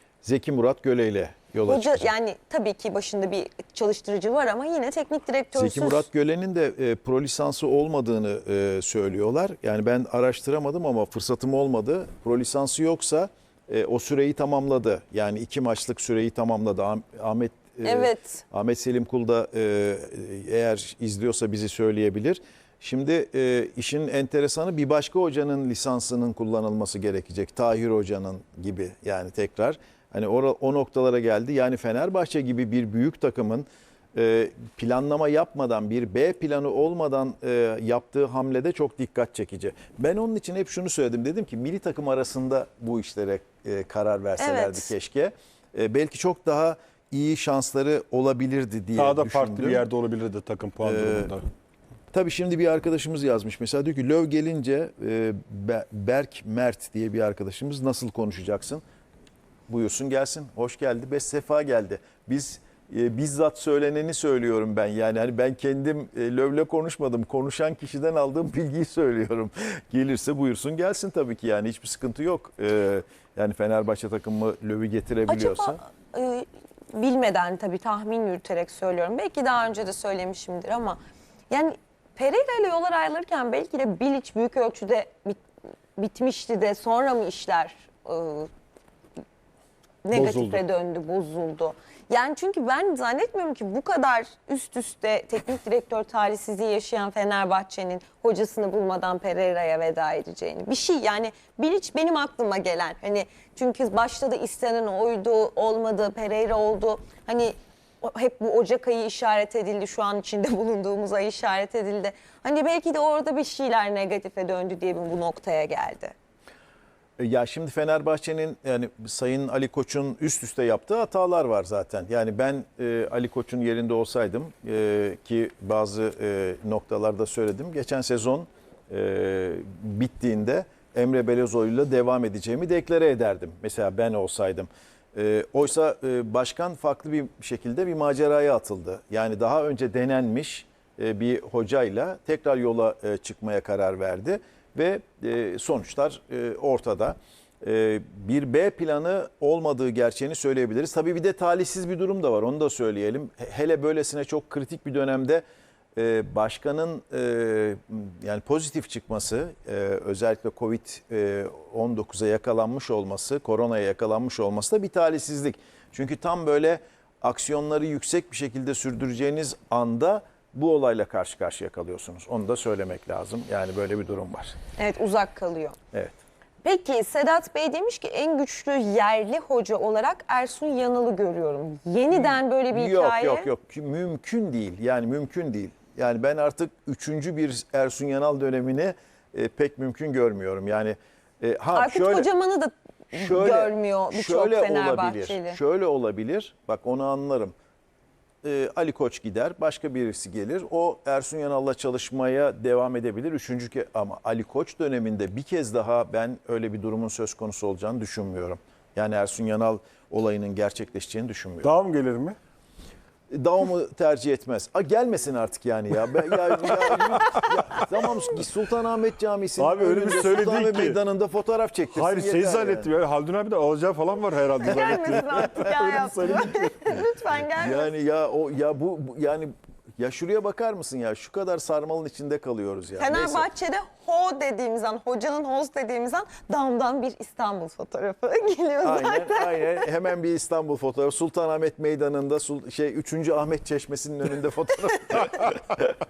Zeki Murat Göle ile yola hoca çıkacak. yani tabii ki başında bir çalıştırıcı var ama yine teknik direktörsüz. Zeki Murat Göle'nin de e, pro lisansı olmadığını e, söylüyorlar. Yani ben araştıramadım ama fırsatım olmadı. Pro lisansı yoksa e, o süreyi tamamladı. Yani iki maçlık süreyi tamamladı. Ah- Ahmet e, Evet. Ahmet Selim Kul da e, eğer izliyorsa bizi söyleyebilir. Şimdi e, işin enteresanı bir başka hocanın lisansının kullanılması gerekecek. Tahir Hoca'nın gibi yani tekrar. Hani o, o noktalara geldi. Yani Fenerbahçe gibi bir büyük takımın e, planlama yapmadan bir B planı olmadan e, yaptığı hamlede çok dikkat çekici. Ben onun için hep şunu söyledim. Dedim ki milli takım arasında bu işlere e, karar verselerdi Evet. keşke. E, belki çok daha iyi şansları olabilirdi diye Daha da düşündüm. farklı bir yerde olabilirdi takım puan Ee, durumunda. Tabii şimdi bir arkadaşımız yazmış. Mesela diyor ki Löw gelince e, Be- Berk Mert diye bir arkadaşımız nasıl konuşacaksın? Buyursun gelsin. Hoş geldi. Beş sefa geldi. Biz e, bizzat söyleneni söylüyorum ben. Yani hani ben kendim e, Löv'le konuşmadım. Konuşan kişiden aldığım bilgiyi söylüyorum. Gelirse buyursun gelsin tabii ki yani hiçbir sıkıntı yok. E, Yani Fenerbahçe takımı lövi getirebiliyorsa. Acaba e, bilmeden tabii tahmin yürüterek söylüyorum. Belki daha önce de söylemişimdir ama yani Pereira ile yollar ayrılırken belki de Bilic büyük ölçüde bit- bitmişti de sonra mı işler e, negatife Bozuldu. döndü, bozuldu. Yani çünkü ben zannetmiyorum ki bu kadar üst üste teknik direktör talihsizliği yaşayan Fenerbahçe'nin hocasını bulmadan Pereira'ya veda edeceğini. Bir şey yani Bilic benim aklıma gelen. Hani çünkü başta da istenen oydu, olmadı, Pereira oldu. Hani hep bu Ocak ayı işaret edildi. Şu an içinde bulunduğumuz ay işaret edildi. Hani belki de orada bir şeyler negatife döndü diye bu noktaya geldi. E, Ya şimdi Fenerbahçe'nin yani Sayın Ali Koç'un üst üste yaptığı hatalar var zaten. Yani ben e, Ali Koç'un yerinde olsaydım e, ki bazı e, noktalarda söyledim. Geçen sezon e, bittiğinde Emre Belözoğlu'yla devam edeceğimi deklare ederdim. Mesela ben olsaydım. E, oysa e, başkan farklı bir şekilde bir maceraya atıldı. Yani daha önce denenmiş e, bir hocayla tekrar yola e, çıkmaya karar verdi ve e, sonuçlar e, ortada. E, bir B planı olmadığı gerçeğini söyleyebiliriz. Tabii bir de talihsiz bir durum da var onu da söyleyelim. He- Hele böylesine çok kritik bir dönemde başkanın yani pozitif çıkması özellikle Covid-19'a yakalanmış olması, koronaya yakalanmış olması da bir talihsizlik. Çünkü tam böyle aksiyonları yüksek bir şekilde sürdüreceğiniz anda bu olayla karşı karşıya kalıyorsunuz. Onu da söylemek lazım. Yani böyle bir durum var. Evet uzak kalıyor. Evet. Peki Sedat Bey demiş ki en güçlü yerli hoca olarak Ersun Yanal'ı görüyorum. Yeniden böyle bir yok hikaye. yok yok mümkün değil. Yani mümkün değil. Yani ben artık üçüncü bir Ersun Yanal dönemini e, pek mümkün görmüyorum. Yani e, ha Aykut şöyle Kocaman'ı da görmüyor birçok şöyle Fenerbahçeli. olabilir. Şöyle olabilir. Bak onu anlarım. Ee, Ali Koç gider, başka birisi gelir. O Ersun Yanal'la çalışmaya devam edebilir. Üçüncü ke ama Ali Koç döneminde bir kez daha ben öyle bir durumun söz konusu olacağını düşünmüyorum. Yani Ersun Yanal olayının gerçekleşeceğini düşünmüyorum. Daha mı gelir mi? Davamı tercih etmez. A, gelmesin artık yani ya. Ben, ya, ya, ya, tamam Sultanahmet Camii'sinin Abi öyle bir önünde, söyledin Sultanahmet ki. Meydanı'nda fotoğraf çektirsin. Hayır şey zannettim ya. Haldun abi de alacağı falan var herhalde zannettim. Gelmesin artık ya. Lütfen gelmesin. Yani ya o ya bu, bu- yani ya şuraya bakar mısın ya şu kadar sarmalın içinde kalıyoruz ya. Fenerbahçe'de ho dediğimiz an, hocanın hoz dediğimiz an damdan bir İstanbul fotoğrafı geliyor zaten. Aynen aynen hemen bir İstanbul fotoğrafı Sultanahmet Meydanı'nda Sul- şey 3. Ahmet Çeşmesi'nin önünde fotoğraf.